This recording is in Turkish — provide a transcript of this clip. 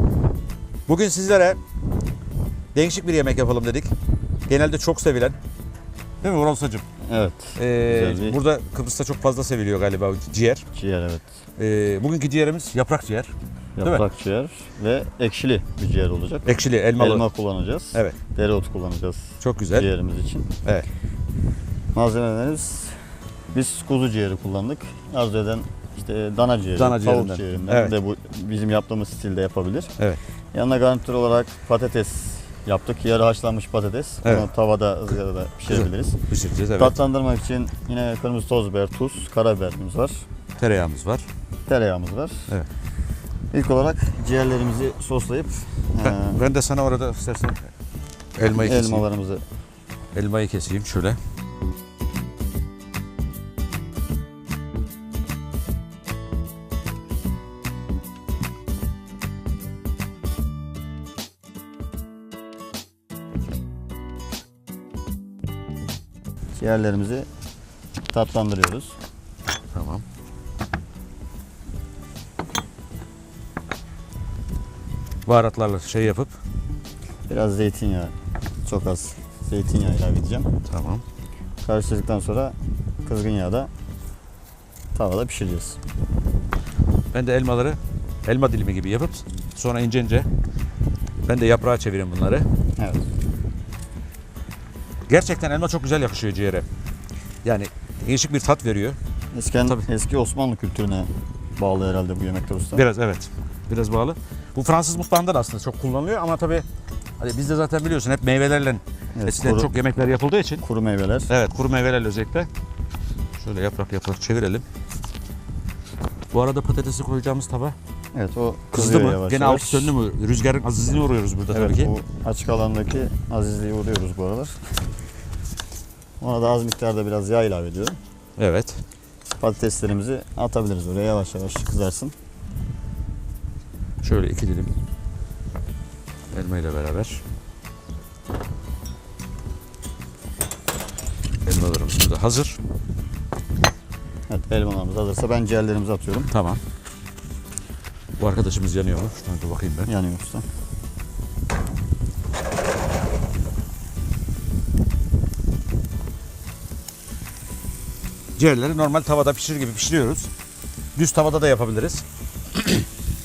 Bugün sizlere değişik bir yemek yapalım dedik. Genelde çok sevilen, değil mi Ural Ustacığım? Evet. Ee, Güzel bir- burada Kıbrıs'ta çok fazla seviliyor galiba ciğer. Ciğer evet. Ee, bugünkü ciğerimiz yaprak ciğer. mi? Yaprak ciğer ve ekşili bir ciğer olacak. Ekşili, elmalı. Elma kullanacağız. Evet, Dereotu kullanacağız çok güzel. ciğerimiz için. Evet. Malzemelerimiz biz kuzu ciğeri kullandık. Arzu eden işte dana ciğeri, Dana tavuk ciğerinden Evet. de bu bizim yaptığımız stilde yapabilir. Evet. Yanına garnitür olarak patates yaptık. Yarı haşlanmış patates. Evet. Bunu tavada, ızgarada pişirebiliriz. Pişireceğiz evet. Tatlandırmak için yine kırmızı toz biber, tuz, karabiberimiz var. Tereyağımız var. Tereyağımız var. Evet. İlk olarak ciğerlerimizi soslayıp Ben, eee, ben de sana orada istersen elmayı keseyim. elmalarımızı Elmayı keseyim şöyle. Ciğerlerimizi tatlandırıyoruz. Tamam. Baharatlarla şey yapıp Biraz zeytinyağı, çok az zeytinyağı ilave edeceğim. tamam. Karıştırdıktan sonra kızgın yağda tavada pişireceğiz. Ben de elmaları elma dilimi gibi yapıp sonra ince ince ben de yaprağa çevireyim bunları. Evet. Gerçekten elma çok güzel yakışıyor ciğere. Yani değişik bir tat veriyor. Tabii. eski Osmanlı kültürüne bağlı herhalde bu yemekler usta. Biraz evet. Biraz bağlı. Bu Fransız mutfağında da aslında çok kullanılıyor ama tabii hani bizde zaten biliyorsun hep meyvelerle Evet, eskiden kuru, çok yemekler yapıldığı için kuru meyveler. Evet kuru meyvelerle özellikle. Şöyle yaprak yaprak çevirelim. Bu arada patatesi koyacağımız tava Evet o kızdı mı? yavaş Gene altı söndü mü? Rüzgarın azizliğine uğruyoruz burada Evet tabii ki. bu açık alandaki azizliğe uğruyoruz bu aralar. Ona da az miktarda biraz yağ ilave ediyorum. Evet. Patateslerimizi atabiliriz oraya yavaş yavaş kızarsın. Şöyle iki dilim elma ile beraber. Elmalarımız burada hazır. Evet elmalarımız hazırsa ben ciğerlerimizi atıyorum. Tamam. Bu arkadaşımız yanıyor mu? Şuna bir bakayım ben. Yanıyor usta. Ciğerleri normal tavada pişirir gibi pişiriyoruz. Düz tavada da yapabiliriz.